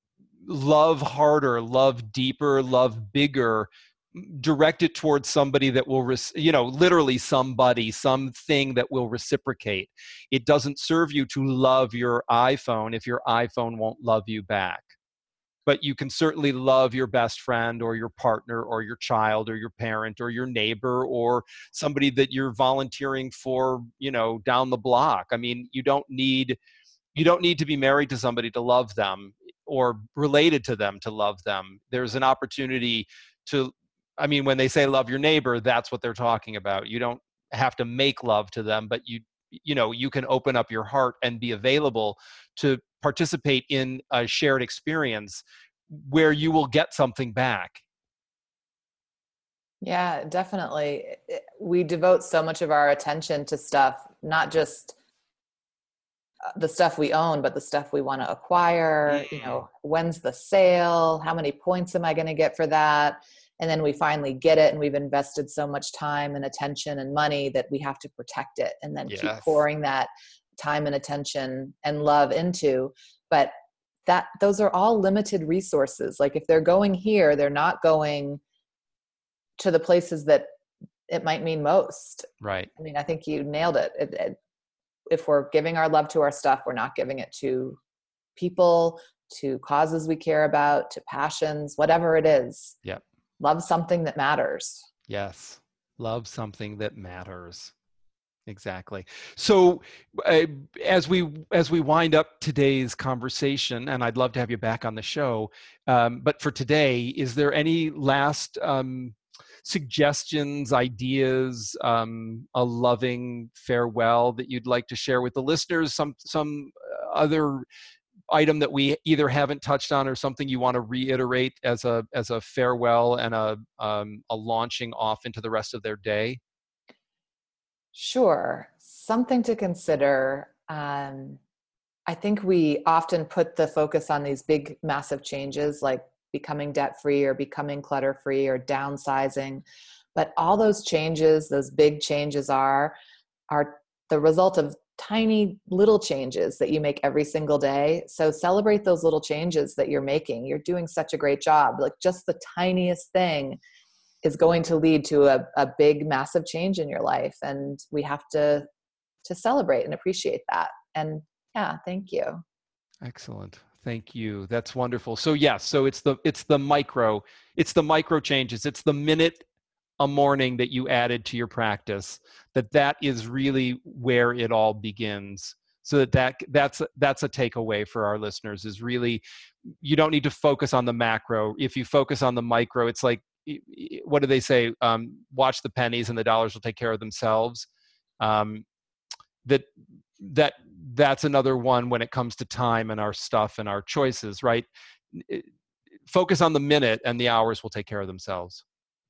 love harder love deeper love bigger direct it towards somebody that will you know literally somebody something that will reciprocate. It doesn't serve you to love your iphone if your iphone won't love you back. But you can certainly love your best friend or your partner or your child or your parent or your neighbor or somebody that you're volunteering for you know down the block. I mean you don't need you don't need to be married to somebody to love them or related to them to love them. There's an opportunity to I mean, when they say love your neighbor, that's what they're talking about. You don't have to make love to them, but you you know you can open up your heart and be available to participate in a shared experience where you will get something back yeah definitely we devote so much of our attention to stuff not just uh, the stuff we own but the stuff we want to acquire you know mm. when's the sale how many points am i going to get for that and then we finally get it and we've invested so much time and attention and money that we have to protect it and then yes. keep pouring that time and attention and love into. But that those are all limited resources. Like if they're going here they're not going to the places that it might mean most. Right. I mean i think you nailed it. It, it if we're giving our love to our stuff we're not giving it to people to causes we care about to passions whatever it is. Yeah love something that matters. Yes. Love something that matters. Exactly. So uh, as we as we wind up today's conversation and i'd love to have you back on the show um, but for today is there any last um, suggestions, ideas, um, a loving farewell that you'd like to share with the listeners? Some some other item that we either haven't touched on or something you want to reiterate as a as a farewell and a um, a launching off into the rest of their day? Sure, something to consider. Um, I think we often put the focus on these big, massive changes like becoming debt free or becoming clutter free or downsizing. But all those changes, those big changes are, are the result of tiny little changes that you make every single day. So celebrate those little changes that you're making. You're doing such a great job. Like just the tiniest thing is going to lead to a, a big, massive change in your life. And we have to to celebrate and appreciate that. And yeah, thank you. Excellent. Thank you. That's wonderful. So yes, so it's the it's the micro, it's the micro changes. It's the minute a morning that you added to your practice that that is really where it all begins. So that, that that's that's a takeaway for our listeners is really you don't need to focus on the macro. If you focus on the micro it's like what do they say? Um, watch the pennies and the dollars will take care of themselves. Um, that that that's another one when it comes to time and our stuff and our choices right? Focus on the minute and the hours will take care of themselves